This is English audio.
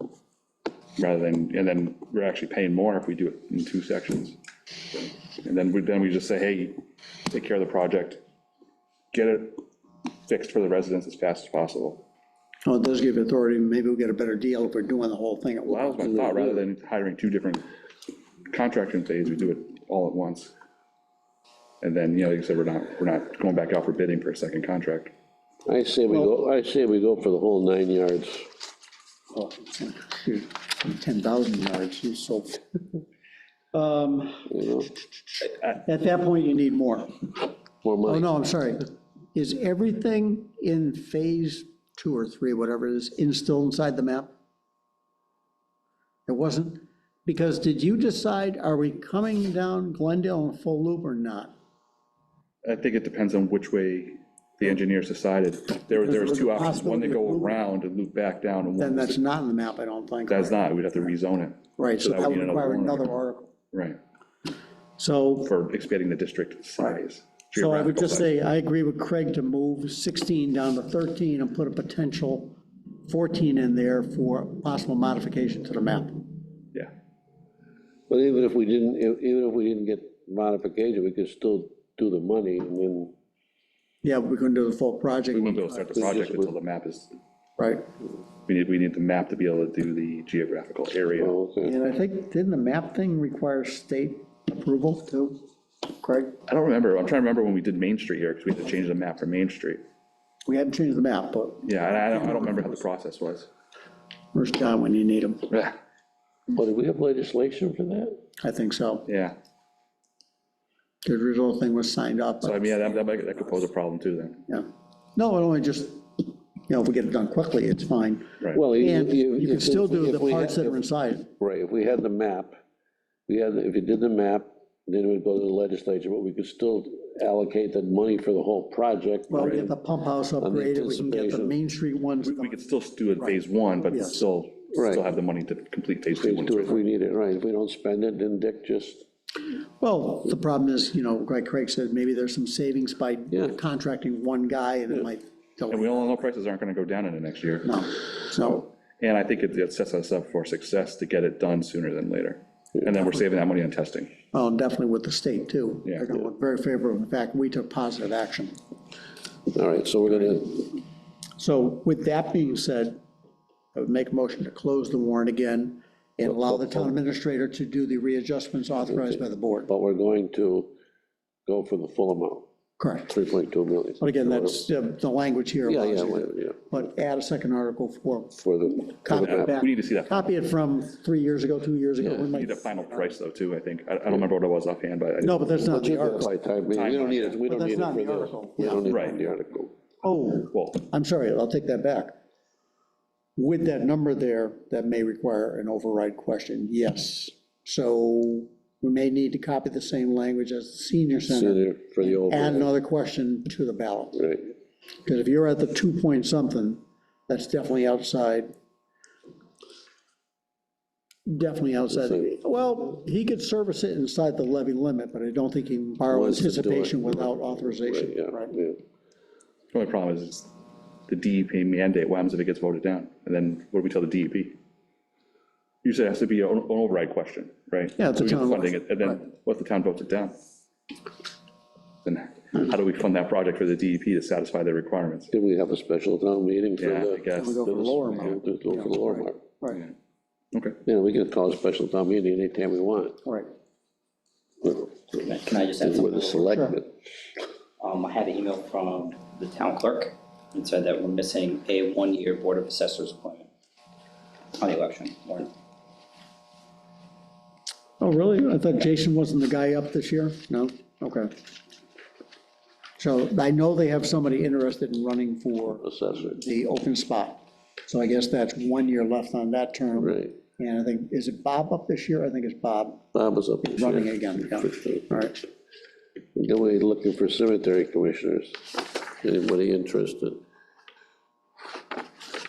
Rather than, and then we're actually paying more if we do it in two sections. And then we, then we just say, hey, take care of the project, get it fixed for the residents as fast as possible. Well, it does give authority, maybe we'll get a better deal if we're doing the whole thing at That was once. my thought, rather than hiring two different contracting phase, we do it all at once. And then, you know, like you said, we're not, we're not going back out for bidding for a second contract. I say we go, I say we go for the whole nine yards. Oh, shoot, 10,000 yards, you sold. Um, You know, At that point, you need more. more Oh, money. no, I'm sorry. Is everything in phase two or three, whatever it is, in- still inside the map? It wasn't? Because did you decide, are we coming down Glendale in full loop or not? I think it depends on which way the engineers decided. There were, there was two options, one to go around and loop back down, and Then one, that's not in the map, I don't think. that's not, we'd have to rezone it. Right, so that would that would be another require warrant another article. article. Right, So, for expanding the district size. so I would geographical just size. say, I agree with Craig to move 16 down to 13 and put a potential 14 in there for possible modification to the map. Yeah, But even if we didn't, e- even if we didn't get modification, we could still do the money and then, Yeah, we're going to do the full project, we wouldn't be able to start the project until the map is, right? we need, we need the map to be able to do the geographical area. oh, okay. And I think, didn't the map thing require state approval too, Craig? I don't remember, I'm trying to remember when we did Main Street here, because we had to change the map for Main Street. We hadn't changed the map, but Yeah, and I don't, I don't remember how the process was. where's John when you need him? Yeah, But do we have legislation for that? I think so. yeah, The original thing was signed up, so I but, mean, yeah, that, that might- that could pose a problem too then, yeah. No, it only just, you know, if we get it done quickly, it's fine. right? Well, you- And you- you can if- still do if the we had- parts that are inside. Right, if we had the map, we had, if you did the map, then it would go to the legislature, but we could still allocate that money for the whole project. Well, we get the pump house upgraded, we can get the anticipation. Main Street ones. We could still do it phase one, but Yes. still, Right. still have the money to complete phase two. Let's when do it it's If we need it, right, if we don't spend it, then Dick just, Well, the problem is, you know, like Craig said, maybe there's some savings by Yeah. contracting one guy and it might, And we all know prices aren't gonna go down in the next year. no, so. And I think it it sets us up for success to get it done sooner than later. And then we're saving that money on testing. Well, and um, definitely with the state, too. Yeah. They're going to look very favorable. In fact, we took positive action. all right, so we're gonna, So with that being said, I would make a motion to close the warrant again and allow the town administrator to do the readjustments authorized by the board. but we're going to go for the full amount, Correct. 3.2 million. But again, that's, uh, the language here Yeah, yeah, allows yeah, you to, but add a second article for, for the, for copy the it map. back. We need to see that. Copy it from three years ago, two years ago. We We might- Need a final price though, too, I think. I I don't remember what it was offhand, but. I- No, but that's not the article. By time, we we don't need it, we But don't that's need it not for the the, article. we don't need it for Right. the article. Oh, Well, I'm sorry, I'll take that back. With that number there, that may require an override question, yes. So we may need to copy the same language as the senior See center, there for the add override, another question to the ballot. right, Because if you're at the two point something, that's definitely outside. Definitely outside, well, he could service it inside the levy limit, but I don't think he can borrow Wants to do it. anticipation without authorization. yeah, yeah. the only problem is it's the DEP mandate, what happens if it gets voted down? And then what do we tell the DEP? You said it has to be an an override question, right? Yeah, it's So a we get the town- Funding it, and then what if the town votes it down? Then how do we fund that project for the DEP to satisfy their requirements? Then we have a special town meeting for Yeah, I the. guess. We go for the lower amount, We'll do it for the lower mark. right, Okay. You know, we can call a special town meeting anytime we want. right. With Can I just add the something? selectmen. Um, I had an email from the town clerk and said that we're missing a one-year Board of Assessors appointment on the election warrant. Oh, really? I thought Jason wasn't the guy up this year? No? Okay. So I know they have somebody interested in running for Assessor, the open spot. So I guess that's one year left on that term. right. And I think, is it Bob up this year? I think it's Bob Bob was up. running again. Yeah. All right. Then we're looking for cemetery commissioners. Anybody interested?